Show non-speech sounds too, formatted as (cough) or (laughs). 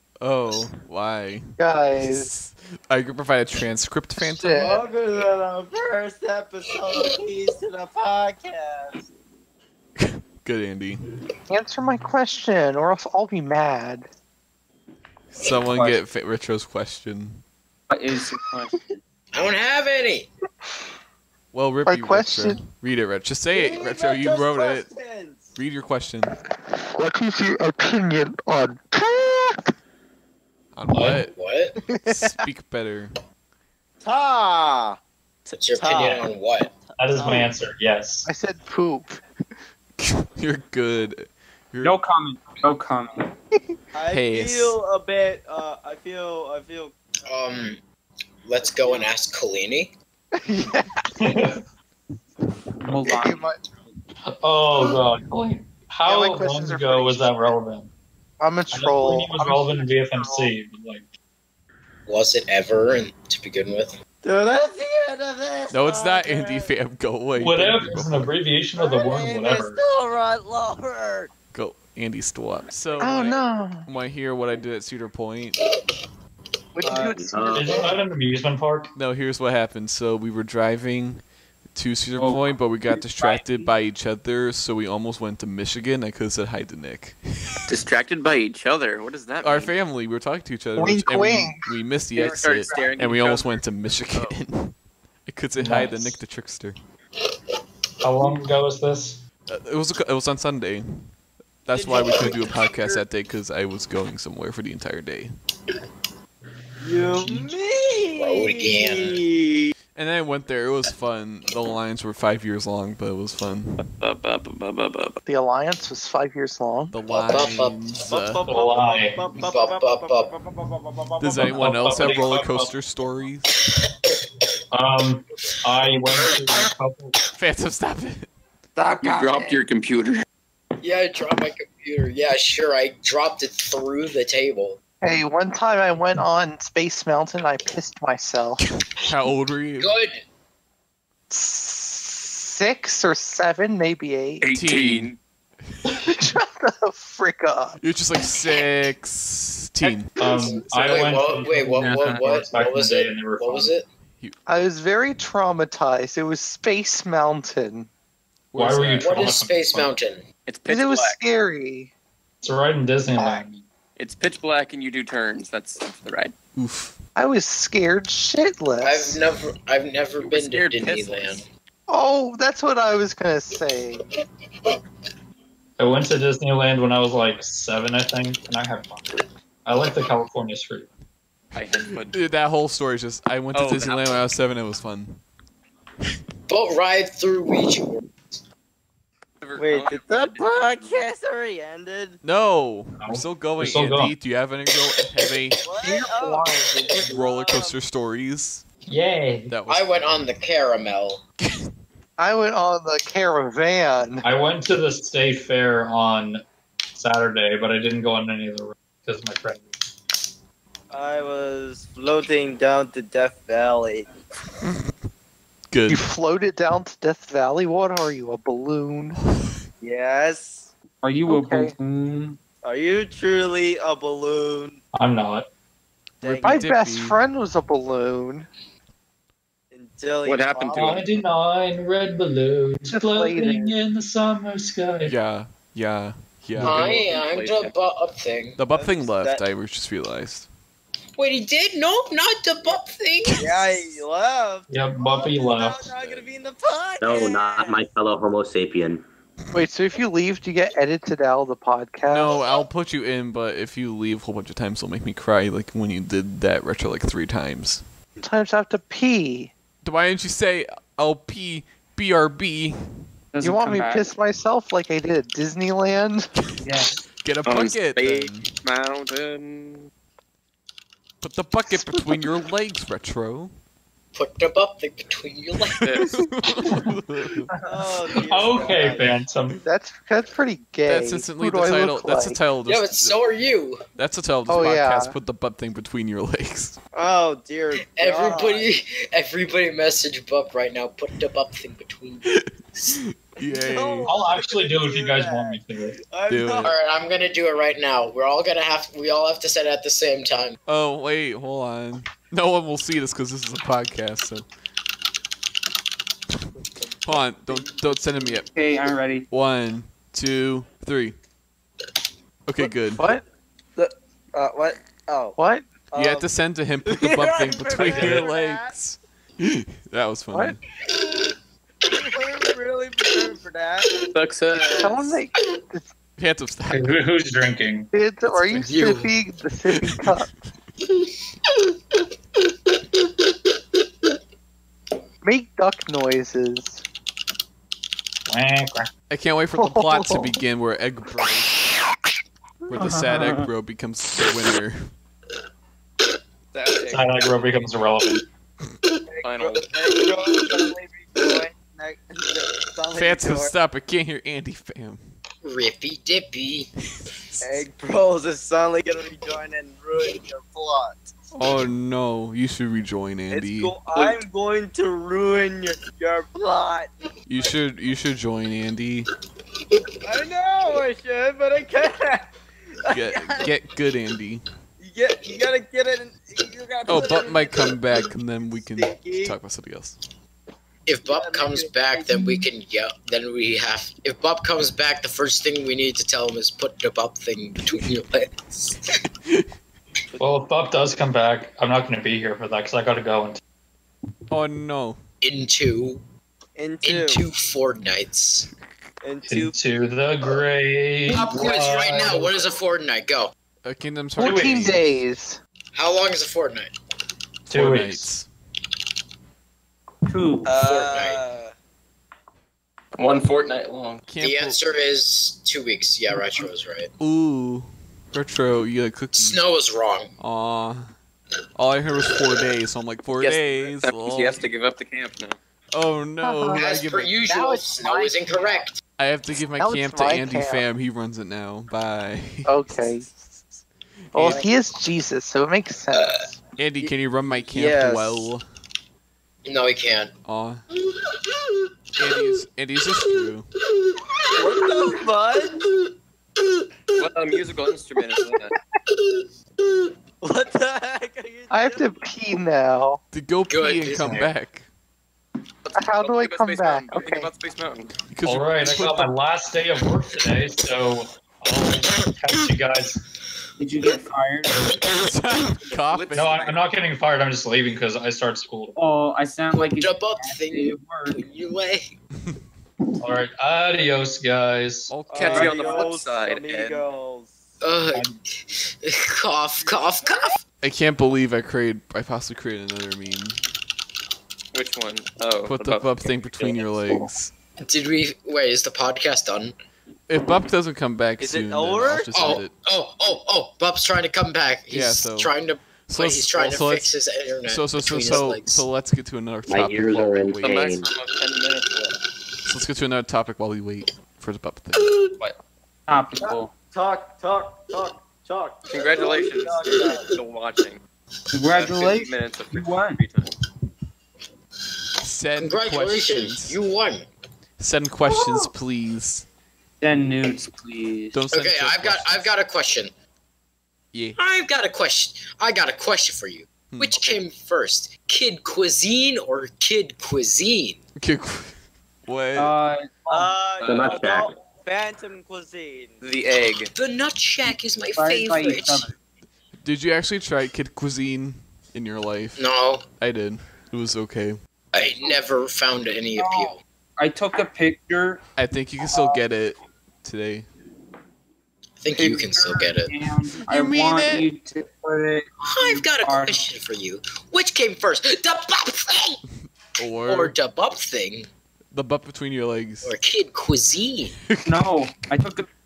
Oh, why? Guys, (laughs) I could provide a transcript, Phantom. Shit. Welcome to the first episode of Keys to the Podcast. (laughs) Good, Andy. answer my question, or else I'll be mad. Someone get Fa- Retro's question. What is your question? I (laughs) don't have any. Well, rip My you, question- Retro. Read it, Retro. Just say it, Retro. You wrote it. Read your question. What is your opinion on On what? What? Speak better. Ta. What's your opinion on what? That is my answer. Yes. I said poop. (laughs) You're good. You're, No comment. No comment. (laughs) I Pace. feel a bit. Uh, I feel. I feel. Um, let's go and ask Kalini. (laughs) Hold Okay, on. Oh god. How Yeah, long ago was that relevant? I'm a know troll. He was I'm relevant in VFMC, but like, Was it ever and to begin with? Dude, that's the end of this. no, it's not podcast. Andy Fam. Go away. whatever. It's an abbreviation of the My word name whatever. is Nora Lover. Go. Andy Stewart. So, Oh no! Want to hear what I did at Cedar Point? What'd you do at Cedar Uh, Is it not an amusement park? No, here's what happened. So we were driving to Cedar Oh. Point, but we got (laughs) distracted by each other, so we almost went to Michigan. I could have said hi to Nick. (laughs) Distracted by each other. What does that mean? Our mean? family, we were talking to each other, Wink, and we, wink. we missed the They exit, and we almost other. went to Michigan. (laughs) I could say hi to Nick the trickster. How long ago was this? Uh, it was it was on Sunday. That's Did why we couldn't do a podcast that day because I was going somewhere for the entire day. You me. Road again. And then I went there. It was fun. The lines were five years long, but it was fun. The alliance was five years long. The lines. uh, does anyone else have roller coaster stories? Um, I went to a couple. Phantom, stop it. You dropped your computer. Yeah, I dropped my computer. Yeah, sure, I dropped it through the table. Hey, one time I went on Space Mountain, I pissed myself. How old were you? Good. Six or seven, maybe eight. 18. (laughs) Shut the frick up. You're just like sixteen. (laughs) Um, I Wait, went what? Wait, what? What? What? back What in was it? and they What was it? I was very traumatized. It was Space Mountain. Why were you that? What is? Space Mountain? It's pitch Because it was black. scary. It's right in Disneyland. It's pitch black and you do turns. That's, that's the ride. Oof. I was scared shitless. I've never, I've never You been to Disneyland. pissless. Oh, that's what I was gonna say. I went to Disneyland when I was like seven, I think, and I had fun. I like the California street. I had fun. Dude, that whole story is just. I went to Oh, Disneyland when I was seven. It was fun. Boat ride through Ouija board. Wait, did the podcast already ended? No, No, we're still going. we're still Andy, going. do you have any go- have any Oh. (laughs) roller coaster stories? Yay! That was. I went on the caramel. (laughs) I went on the caravan. I went to the state fair on Saturday, but I didn't go on any of the rides because my friend. I was floating down to Death Valley. (laughs) Good. You floated down to Death Valley. What are you, a balloon? (laughs) Yes. Are you Okay. a balloon? Are you truly a balloon? I'm not. Dang My. Dippy. best friend was a balloon. Until What happened to him? 99 red balloons floating in the summer sky. Yeah, yeah, yeah. Hi, I'm the Bup thing. The Bup thing left. that- I just realized. Wait, he did? Nope, not the Bup thing. Yeah, he left. Yep, Buffy oh, Now left. I'm not gonna be in the podcast. No, not my fellow Homo sapien. Wait, so if you leave, do you get edited out of the podcast? No, I'll put you in, but if you leave a whole bunch of times, it'll make me cry. Like when you did that retro like three times. Sometimes I have to pee. Why didn't you say LP BRB? Does you want me to piss myself like I did at Disneyland? Yeah. (laughs) Get a On bucket. Space then. Mountain. Put the bucket between your legs, retro. Put the bucket between your legs. (laughs) Oh, oh, Okay, God. Phantom. That's that's pretty gay. That's instantly Who the title. look That's the title. Of yeah, this, but so are you. That's the title of this Oh, podcast. yeah. Put the Bup thing between your legs. Oh dear. (laughs) God. Everybody, everybody, message Bup right now. Put the Bup thing between. (laughs) your legs. Yay. I'll actually do it if you guys want me to. I'm Do it. All right, I'm gonna do it right now. We're all gonna have. We all have to say it at the same time. Oh wait, hold on. No one will see this because this is a podcast. So hold on. Don't don't send it me yet. Okay, I'm ready. One, two, three. Okay, good. What? The, Uh, what? Oh. What? You have to send to him. Put the (laughs) Bup thing between your legs. (laughs) that was funny. I'm really prepared for that. Success. Someone make Phantom stop. Okay, who- who's drinking? kids. Are you You. sipping the sippy cup? Make duck noises. Quack, quack. I can't wait for the plot to (laughs) begin where Egg Bro, where the sad Egg Bro becomes the winner. That's Side Eye Grove becomes irrelevant. final. Phantom, stop! I can't hear Andy, fam. Rippy dippy. (laughs) Egg Bros is suddenly gonna rejoin and ruin your plot. Oh no, you should rejoin It's Andy. go- I'm going to ruin your, your plot. You should you should join Andy. I know I should, but I can't. Get get good, Andy. You get, you gotta get it. In, you gotta Oh, put Butt might come back, and then we can Sticky. talk about something else. If Bup comes back, then we can yell. Then we have. If Bup comes back, the first thing we need to tell him is put the Bup thing between your legs. Well, if Buff does come back, I'm not going to be here for that because I got to go. And Oh no. Into into into fortnights. into into the grave. Pop quiz right now. What is a fortnight? Go. A Kingdom's Heart. Fourteen days. How long is a fortnight? Two Four weeks. Nights. Two. uh, One fortnight long. Can't the bel- answer is two weeks. Yeah, retro is right. Ooh, retro. You got cookie. Snow is wrong. Aw. All I heard was four (laughs) days, so I'm like four Yes, days. That means lol. he has to give up the camp now. Oh no! I, As per my- usual, snow is incorrect. I have to give my That was camp to Andy camp. Fam. He runs it now. Bye. Okay. (laughs) Well, Andy, he is Jesus, so it makes sense. Andy, can you run my camp Yes. well? No, he can't. Aw. Andy's Andy's just true. what the fud? What a musical instrument is that? What the heck are you I have to pee now. To go Good, pee and come it? back. How do I come Space back? Mountain. Okay. about Space Mountain. Because All right, I got my last day of work today, so I'll catch you guys Did you get fired? (laughs) No, I- I'm not getting fired. I'm just leaving because I start school. Oh, I sound like you. Jump up thing. it worked. You way. (laughs) All right, adios, guys. I'll catch you on the flip Adios, side. Ed. amigos. Uh, (laughs) cough, cough, cough. I can't believe I created. I possibly created another meme. Which one? Oh, Put the Bup thing between your legs. Did we wait? Is the podcast done? If Bup doesn't come back Is soon, then over? I'll just Oh, it. oh, oh, oh! Bup's trying to come back. He's Yeah, so- trying to. So wait, let's- he's trying to so fix let's- his internet. So so so between his so legs. so let's get to another topic. My topic. ears while are we in wait. Pain. maximum of 10 minutes. So let's get to another topic while we wait for the Bup thing. Topical. Talk, talk, talk, talk. Congratulations Talk, for talk. still watching. Congratulations. minutes of You won. Send Congratulations, questions. you won. Send questions, please. Send nudes, please. Don't send Okay, I've got. I've got a question. Yeah. I've got a question. I got a question for you. Hmm. Which came first, Kid Cuisine or Kid Cuisine? Okay, What? Uh, Uh, The Nut Shack. Phantom cuisine. The egg. The Nut Shack is my favorite. Did you actually try Kid Cuisine in your life? No, I did. It was okay. I never found any appeal. I took a picture I think you can still get it today. I think you can still get it. and I mean want it? you to put it. I've got a Are- question for you. Which came first, the Bop thing Or, or the Bop thing the butt between your legs. or Kid Cuisine? (laughs) No, I took a